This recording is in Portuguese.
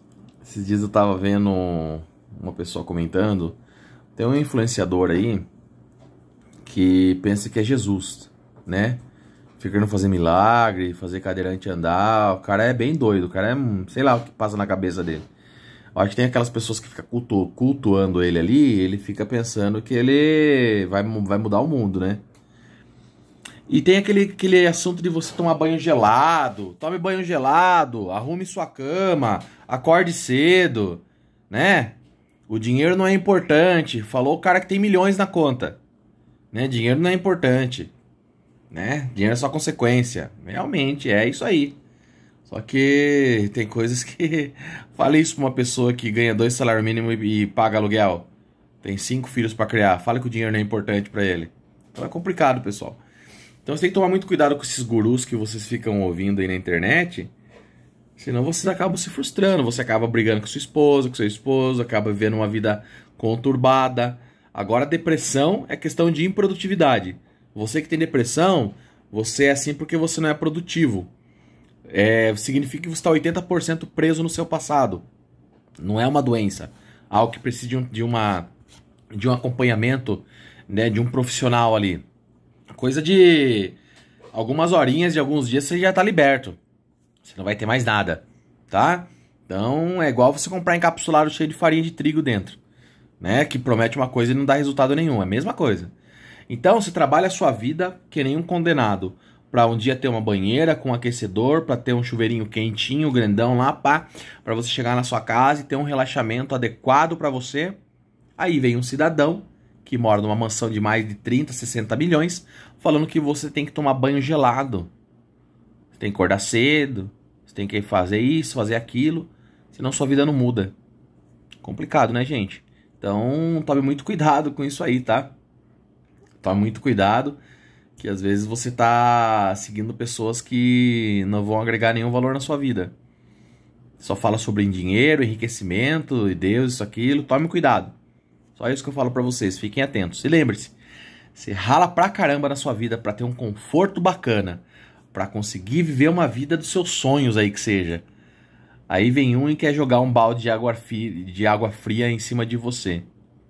Esses dias eu tava vendo uma pessoa comentando. Tem um influenciador aí que pensa que é Jesus, né? Fica querendo fazer milagre, fazer cadeirante andar. O cara é bem doido, o cara é, sei lá o que passa na cabeça dele. Eu acho que tem aquelas pessoas que ficam cultu cultuando ele ali, ele fica pensando que ele vai, vai mudar o mundo, né? E tem aquele, aquele assunto de você tomar banho gelado. Tome banho gelado, arrume sua cama, acorde cedo, né? O dinheiro não é importante. Falou o cara que tem milhões na conta. Né? Dinheiro não é importante. Né? Dinheiro é só consequência. Realmente, é isso aí. Só que tem coisas que. Fale isso pra uma pessoa que ganha dois salários mínimos e paga aluguel. Tem cinco filhos para criar. Fale que o dinheiro não é importante para ele. Então é complicado, pessoal. Então você tem que tomar muito cuidado com esses gurus que vocês ficam ouvindo aí na internet. Senão vocês acabam se frustrando, você acaba brigando com sua esposa, com seu esposo, acaba vivendo uma vida conturbada. Agora, depressão é questão de improdutividade. Você que tem depressão, você é assim porque você não é produtivo. É, significa que você está 80% preso no seu passado. Não é uma doença. Algo que precisa de, um, de, uma, de um acompanhamento né, de um profissional ali. Coisa de algumas horinhas, de alguns dias, você já tá liberto. Você não vai ter mais nada, tá? Então é igual você comprar encapsulado cheio de farinha de trigo dentro, né? Que promete uma coisa e não dá resultado nenhum. É a mesma coisa. Então você trabalha a sua vida que nem um condenado. Pra um dia ter uma banheira com aquecedor, para ter um chuveirinho quentinho, grandão lá, pá, para você chegar na sua casa e ter um relaxamento adequado para você. Aí vem um cidadão que mora numa mansão de mais de 30, 60 milhões, falando que você tem que tomar banho gelado. Você tem que acordar cedo, você tem que fazer isso, fazer aquilo, senão sua vida não muda. Complicado, né, gente? Então, tome muito cuidado com isso aí, tá? Tome muito cuidado, que às vezes você tá seguindo pessoas que não vão agregar nenhum valor na sua vida. Só fala sobre dinheiro, enriquecimento, e Deus, isso, aquilo. Tome cuidado. Só isso que eu falo para vocês, fiquem atentos. E lembre-se, você rala pra caramba na sua vida para ter um conforto bacana, para conseguir viver uma vida dos seus sonhos aí que seja. Aí vem um e quer jogar um balde de água, de água fria em cima de você.